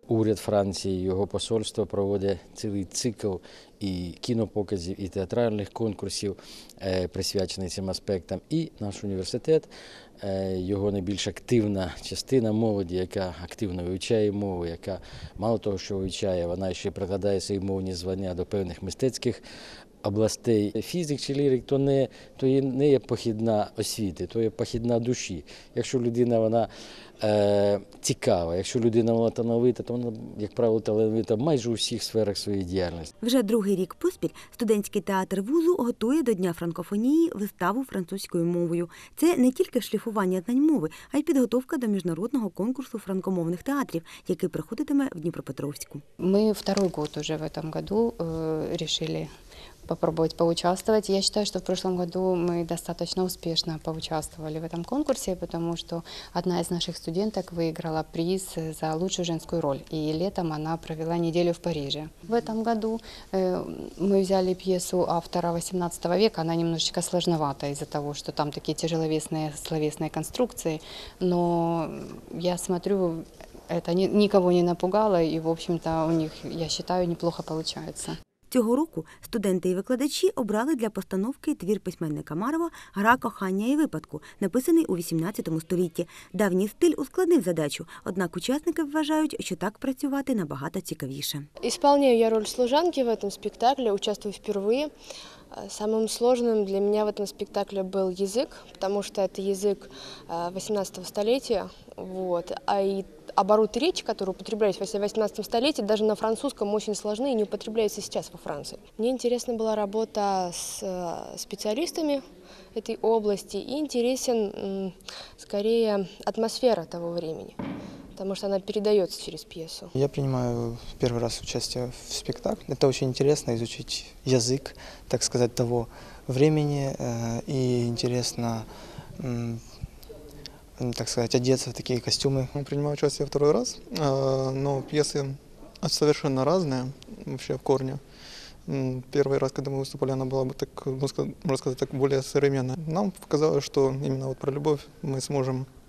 Уряд Франції, його посольство проводить цілий цикл і кінопоказів, і театральних конкурсів, е, присвячений цим аспектам. І наш університет, е, його найбільш активна частина молоді, яка активно вивчає мову, яка мало того, що вивчає, вона ще прикладає свої мовні звання до певних мистецьких областей фізик чи лірик, то не то є, не є похідна освіти, то є похідна душі. Якщо людина вона е, цікава, якщо людина вона талановита, то вона, як правило, талановита майже у всіх сферах своєї діяльності. Вже другий рік поспіль студентський театр вузу готує до Дня франкофонії виставу французькою мовою. Це не тільки шліфування знань мови, а й підготовка до міжнародного конкурсу франкомовних театрів, який проходитиме в Дніпропетровську. Ми второй год уже в этом году э, вирішили попробовать поучаствовать. Я считаю, что в прошлом году мы достаточно успешно поучаствовали в этом конкурсе, потому что одна из наших студенток выиграла приз за лучшую женскую роль. И летом она провела неделю в Париже. В этом году э, мы взяли пьесу автора XVIII века. Она немножечко сложновата из-за того, что там такие тяжеловесные словесные конструкции. Но я смотрю, это ни- никого не напугало, и, в общем-то, у них, я считаю, неплохо получается. Цього року студенти і викладачі обрали для постановки твір письменника Марова Гра кохання і випадку, написаний у XVIII столітті. Давній стиль ускладнив задачу, однак учасники вважають, що так працювати набагато цікавіше. Ісполняю я роль служанки в этом спектаклі, участвую впервые. Э, Самым сложным для меня в этом спектакле был язык, потому что это язык э, 18 столетия, вот, а и обороты речи, которые употреблялись в 18 столетии, даже на французском очень сложны и не употребляются сейчас во Франции. Мне интересна была работа с э, специалистами этой области и интересен скорее атмосфера того времени, потому что она передается через пьесу. Я принимаю первый раз участие в спектакле. Это очень интересно изучить язык, так сказать, того времени. э, И интересно, так сказать, одеться в такие костюмы. Принимаю участие второй раз, а, но пьесы совершенно разные вообще в корне. Первый раз, когда мы выступали, она была бы так, можно сказать- так более современная. Нам показалось, что именно вот про любовь мы сможем